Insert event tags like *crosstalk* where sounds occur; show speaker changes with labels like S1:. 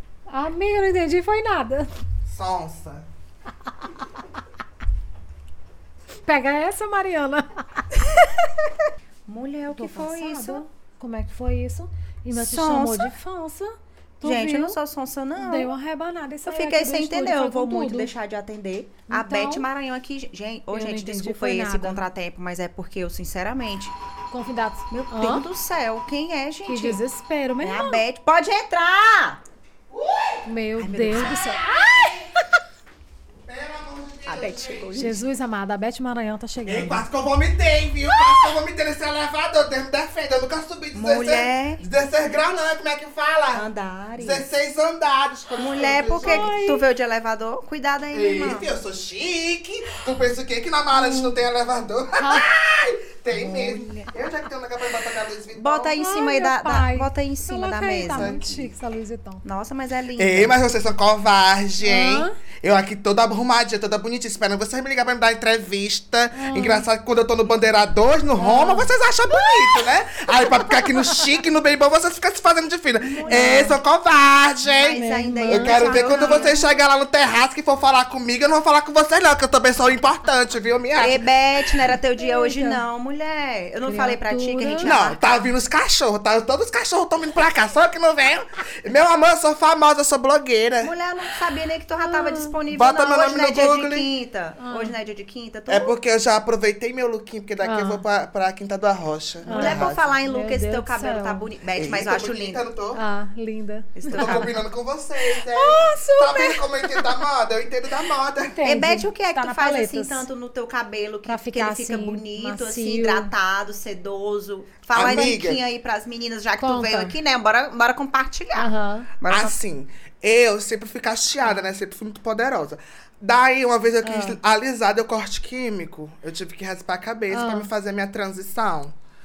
S1: Amiga, eu não entendi, foi nada.
S2: Sonsa.
S1: Pega essa, Mariana.
S3: Mulher, o que foi
S1: passada.
S3: isso?
S1: Como é que foi isso? E
S3: Sonsa?
S1: chamou de fansa. Tu
S3: gente, eu
S1: viu?
S3: não sou sonsa, não.
S1: Deu uma rebanada
S3: Eu
S1: saiu
S3: fiquei sem entender, eu vou muito
S1: tudo.
S3: deixar de atender. a
S1: Então,
S3: Beth Maranhão aqui, gente, ô,
S1: eu não
S3: gente, desculpa
S1: foi
S3: aí esse contratempo, mas é porque eu, sinceramente,
S1: Convidados.
S3: meu
S1: Hã?
S3: Deus do céu, quem é, gente?
S1: Que desespero, meu
S3: é a. Beth. Pode entrar!
S1: Meu
S3: meu
S1: Deus do céu.
S2: Pelo amor de Deus.
S3: A Beth chegou. gente.
S1: Jesus amado, a Beth Maranhão tá
S2: Ei,
S1: chegando.
S2: quase que eu vomitei, viu? Quase que eu vomitei nesse elevador. Deus me defenda. Eu nunca subi 16,
S3: Mulher.
S2: 16 graus, não. Como é que fala?
S3: Andares.
S2: 16 andares. como
S3: Mulher, por que tu veio de elevador? Cuidado aí, irmão.
S2: Eita, eu sou chique. Tu pensa o quê? Que na mala a gente não tem elevador? *laughs* tem mesmo. Eu já que tenho um lugar pra botar minha Luiz Vuitton.
S3: Bota aí em
S1: Ai,
S3: cima aí
S1: meu
S3: da, da-
S1: pai.
S3: Bota aí em cima da
S1: aí,
S3: mesa.
S1: Tá muito chique essa Louis Vuitton.
S3: Nossa, mas é linda.
S2: Ei, mas vocês são covardes, hein?
S1: Hã?
S2: Eu aqui toda arrumadinha, toda bonitinha, esperando vocês me ligar pra me dar entrevista.
S1: Ah.
S2: Engraçado que quando eu tô no Bandeira 2, no Roma, vocês acham bonito, né? Aí pra ficar aqui no chique, no bem bom, vocês ficam se fazendo de fina. Ei, são covardes, hein?
S3: Mas ainda
S1: irmã.
S2: Eu quero ver quando vocês chegarem lá no terraço que for falar comigo, eu não vou falar com vocês não, que eu também sou importante, viu?
S3: Ei, Beth, não era teu dia hoje não, mulher. Eu não falei pra ti que a gente ia
S2: Não,
S3: marcar.
S2: tá vindo os cachorros, tá? Todos os cachorros estão vindo pra cá, só que não vem. Meu amor, eu sou famosa, eu sou blogueira.
S3: Mulher, eu não sabia nem que tu já tava disponível,
S2: Bota
S3: não.
S2: meu
S3: Hoje
S2: nome
S3: não é
S2: no
S3: dia
S2: Google.
S3: de quinta. Hoje não é dia de quinta. Tu...
S2: É porque eu já aproveitei meu lookinho, porque daqui
S1: Ah.
S2: eu vou pra, pra Quinta do Arrocha.
S3: Mulher,
S2: Tá
S3: por falar em
S1: Meu
S3: look, esse
S1: Deus
S3: teu cabelo
S1: céu.
S3: tá bonito. Beth, mas eu acho lindo.
S2: Não tô?
S1: Ah, linda.
S3: Esse
S2: Tô combinando com vocês, hein?
S1: Ah, super.
S2: Tá vendo como eu entendo da moda? Eu entendo da moda.
S1: Entendi.
S3: E Beth, o que é que
S1: Tá
S3: tu faz
S1: paletas.
S3: assim, tanto no teu cabelo, que,
S1: Pra
S3: que
S1: ficar
S3: ele fica
S1: assim,
S3: bonito, assim. Hidratado, sedoso? Fala
S2: Amiga.
S3: aí aí pras meninas, já que tu
S1: Conta.
S3: veio aqui, né? Bora, bora compartilhar.
S1: Aham.
S3: Bora
S2: Assim, eu sempre fui cacheada, né? Sempre fui muito poderosa. Daí, uma vez eu quis alisar, deu corte químico. Eu tive que raspar a cabeça
S1: Ah.
S2: pra me fazer a minha transição.